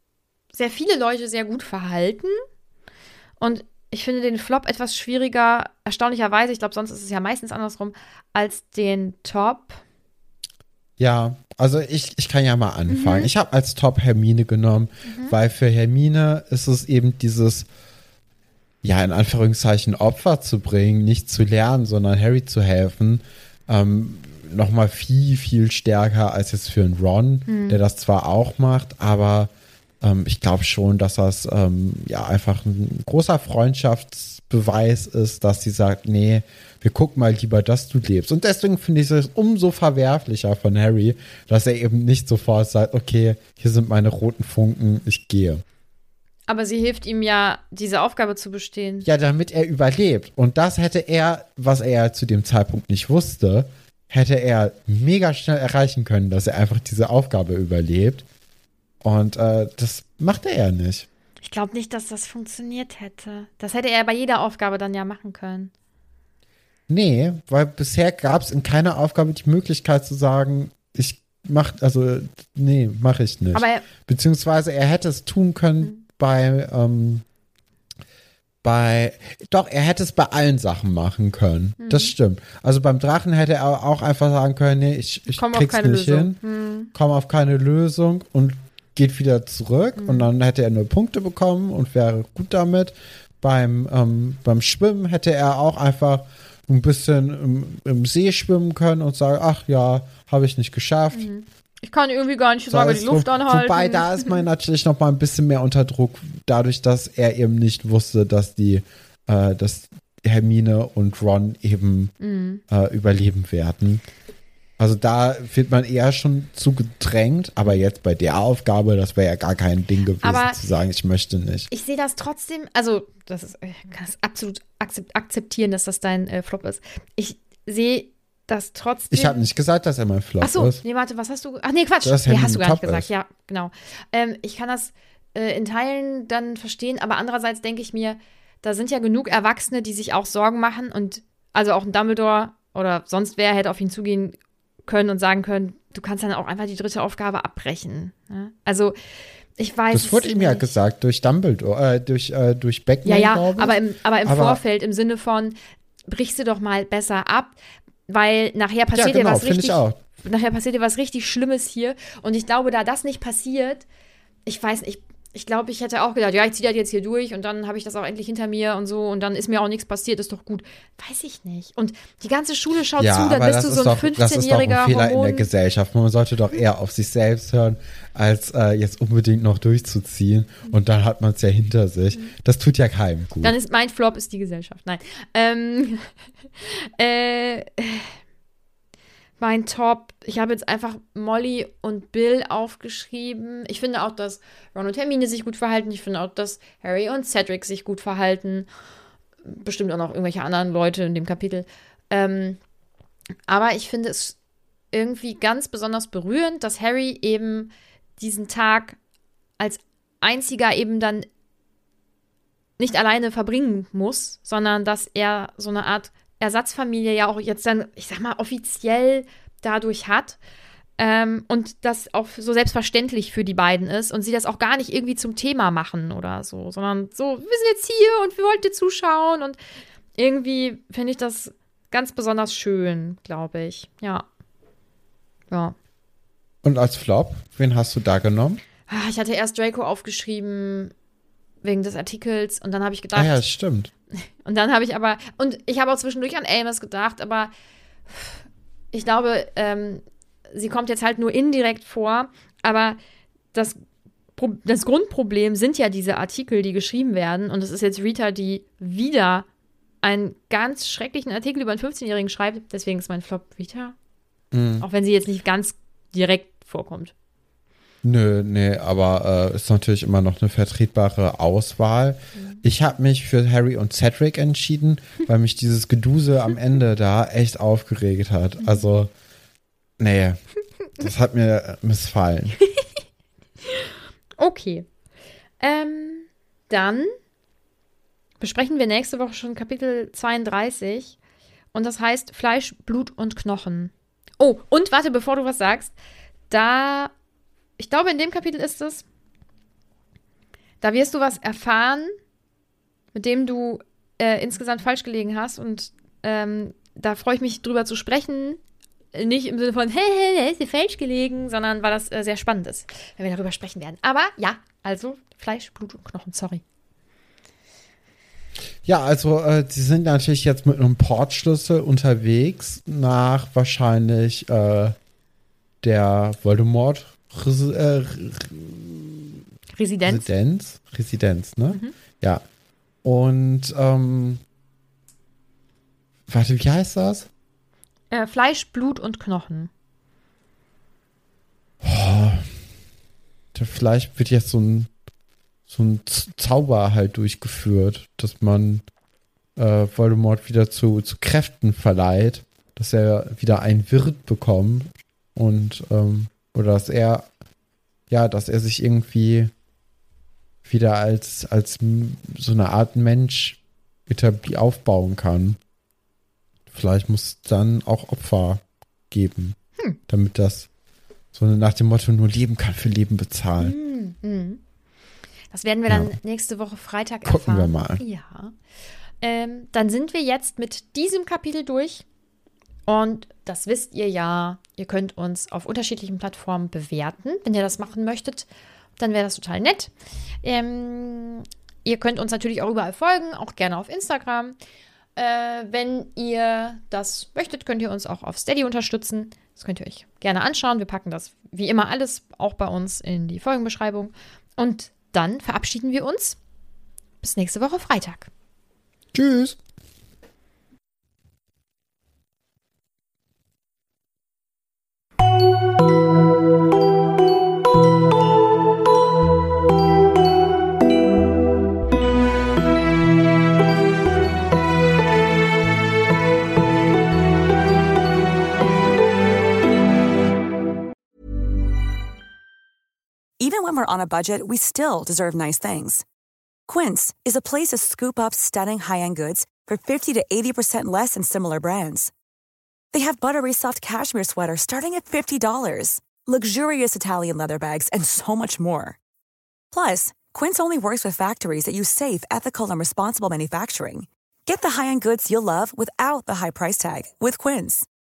sehr viele Leute sehr gut verhalten. Und ich finde den Flop etwas schwieriger, erstaunlicherweise, ich glaube, sonst ist es ja meistens andersrum, als den Top. ja. Also ich, ich kann ja mal anfangen. Ich habe als Top Hermine genommen, weil für Hermine ist es eben dieses, ja, in Anführungszeichen Opfer zu bringen, nicht zu lernen, sondern Harry zu helfen. Ähm, nochmal viel, viel stärker als jetzt für einen Ron, der das zwar auch macht, aber ähm, ich glaube schon, dass das ähm, ja einfach ein großer Freundschaftsbeweis ist, dass sie sagt, nee, wir gucken mal lieber, dass du lebst. Und deswegen finde ich es umso verwerflicher von Harry, dass er eben nicht sofort sagt, okay, hier sind meine roten Funken, ich gehe. Aber sie hilft ihm ja, diese Aufgabe zu bestehen. Ja, damit er überlebt. Und das hätte er, was er zu dem Zeitpunkt nicht wusste, hätte er mega schnell erreichen können, dass er einfach diese Aufgabe überlebt. Und äh, das machte er nicht. Ich glaube nicht, dass das funktioniert hätte. Das hätte er bei jeder Aufgabe dann ja machen können. Nee, weil bisher gab es in keiner Aufgabe die Möglichkeit zu sagen, ich mach, also, nee, mache ich nicht. Aber er- Beziehungsweise er hätte es tun können bei, ähm, bei, doch, er hätte es bei allen Sachen machen können. Das stimmt. Also beim Drachen hätte er auch einfach sagen können, nee, ich, ich Komm krieg's nicht Lösung. hin, komm auf keine Lösung und geht wieder zurück und dann hätte er nur Punkte bekommen und wäre gut damit. Beim, ähm, beim Schwimmen hätte er auch einfach ein bisschen im, im See schwimmen können und sagen, ach ja, habe ich nicht geschafft. Ich kann irgendwie gar nicht So, sagen, die Luft wo- anhalten. Wobei, da ist man natürlich noch mal ein bisschen mehr unter Druck, dadurch, dass er eben nicht wusste, dass die, äh, dass Hermine und Ron eben Mhm. äh, überleben werden. Also da wird man eher schon zu gedrängt, aber jetzt bei der Aufgabe, das wäre ja gar kein Ding gewesen, Aber- zu sagen, ich möchte nicht. Ich sehe das trotzdem, also das ist, ich kann es absolut akzept, akzeptieren, dass das dein äh, Flop ist. Ich sehe das trotzdem. Ich habe nicht gesagt, dass er mein Flop Ach so, ist. nee, warte, was hast du? Ach nee, Quatsch. Dass nee, hast du gar nicht gesagt. ist. Ja, genau. Ähm, ich kann das äh, in Teilen dann verstehen, aber andererseits denke ich mir, da sind ja genug Erwachsene, die sich auch Sorgen machen und also auch ein Dumbledore oder sonst wer hätte auf ihn zugehen können und sagen können, du kannst dann auch einfach die dritte Aufgabe abbrechen. Ne? Also ich weiß. Das wurde ihm ja gesagt durch Dumbledore, äh, durch, äh, durch Beckman, Ja, ja, aber im, aber im Aber- Vorfeld im Sinne von, brichst du doch mal besser ab, weil nachher passiert ja, genau, was finde richtig. ich auch. nachher passiert dir was richtig Schlimmes hier. Und ich glaube, da das nicht passiert, ich weiß nicht, ich glaube, ich hätte auch gedacht, ja, ich ziehe das jetzt hier durch und dann habe ich das auch endlich hinter mir und so und dann ist mir auch nichts passiert, ist doch gut. Weiß ich nicht. Und die ganze Schule schaut ja, zu, dann bist du so ein 15-jähriger Das ist doch ein Fehler Hormon. in der Gesellschaft. Man sollte doch eher auf sich selbst hören, als äh, jetzt unbedingt noch durchzuziehen. Und dann hat man es ja hinter sich. Das tut ja keinem gut. Dann ist mein Flop ist die Gesellschaft. Nein. Ähm, äh, mein Top, ich habe jetzt einfach Molly und Bill aufgeschrieben. Ich finde auch, dass Ron und Hermine sich gut verhalten. Ich finde auch, dass Harry und Cedric sich gut verhalten. Bestimmt auch noch irgendwelche anderen Leute in dem Kapitel. Ähm, aber ich finde es irgendwie ganz besonders berührend, dass Harry eben diesen Tag als einziger eben dann nicht alleine verbringen muss, sondern dass er so eine Art Ersatzfamilie ja auch jetzt dann, ich sag mal, offiziell dadurch hat. Ähm, und das auch so selbstverständlich für die beiden ist und sie das auch gar nicht irgendwie zum Thema machen oder so, sondern so, wir sind jetzt hier und wir wollten zuschauen und irgendwie finde ich das ganz besonders schön, glaube ich. Ja. Ja. Und als Flop, wen hast du da genommen? Ah, Ich hatte erst Draco aufgeschrieben wegen des Artikels und dann habe ich gedacht, Ah ja, das stimmt. Und dann habe ich aber, und ich habe auch zwischendurch an Amos gedacht, aber ich glaube, ähm, sie kommt jetzt halt nur indirekt vor, aber das, das Grundproblem sind ja diese Artikel, die geschrieben werden. Und es ist jetzt Rita, die wieder einen ganz schrecklichen Artikel über einen 15-Jährigen schreibt. Deswegen ist mein Flop Rita. Auch wenn sie jetzt nicht ganz direkt vorkommt. Nö, nee, aber äh, ist natürlich immer noch eine vertretbare Auswahl. Ich habe mich für Harry und Cedric entschieden, weil mich dieses Geduse am Ende da echt aufgeregt hat. Also, nee, das hat mir missfallen. Okay. Ähm, dann besprechen wir nächste Woche schon Kapitel 32. Und das heißt Fleisch, Blut und Knochen. Oh, und warte, bevor du was sagst, da, ich glaube, in dem Kapitel ist es, da wirst du was erfahren, mit dem du äh, insgesamt falsch gelegen hast. Und ähm, da freue ich mich drüber zu sprechen. Nicht im Sinne von, hey, hey, hey, ist dir falsch gelegen, sondern weil das äh, sehr spannend ist, wenn wir darüber sprechen werden. Aber ja, also Fleisch, Blut und Knochen, sorry. Ja, also äh, sie sind natürlich jetzt mit einem Portschlüssel unterwegs nach wahrscheinlich äh, der Voldemort Resi äh, Residenz. Residenz. Residenz, ne? Ja. Und ähm, warte, wie heißt das? Äh, Fleisch, Blut und Knochen. Da Vielleicht wird jetzt so ein so ein Zauber halt durchgeführt, dass man äh, Voldemort wieder zu, zu Kräften verleiht, dass er wieder ein Wirt bekommt und ähm, oder dass er ja, dass er sich irgendwie wieder als als so eine Art Mensch aufbauen kann. Vielleicht muss es dann auch Opfer geben, damit das so nach dem Motto nur Leben kann für Leben bezahlen. Das werden wir Ja. dann nächste Woche Freitag Gucken wir erfahren. mal. Ja. Ähm, dann sind wir jetzt mit diesem Kapitel durch. Und das wisst ihr ja. Ihr könnt uns auf unterschiedlichen Plattformen bewerten. Wenn ihr das machen möchtet, dann wäre das total nett. Ähm, ihr könnt uns natürlich auch überall folgen, auch gerne auf Instagram. Äh, wenn ihr das möchtet, könnt ihr uns auch auf Steady unterstützen. Das könnt ihr euch gerne anschauen. Wir packen das wie immer alles auch bei uns in die Folgenbeschreibung. Und dann verabschieden wir uns. Bis nächste Woche Freitag. Tschüss. When we're on a budget, we still deserve nice things. Quince is a place to scoop up stunning high-end goods for 50 to 80% less than similar brands. They have buttery soft cashmere sweaters starting at $50, luxurious Italian leather bags, and so much more. Plus, Quince only works with factories that use safe, ethical, and responsible manufacturing. Get the high-end goods you'll love without the high price tag with Quince.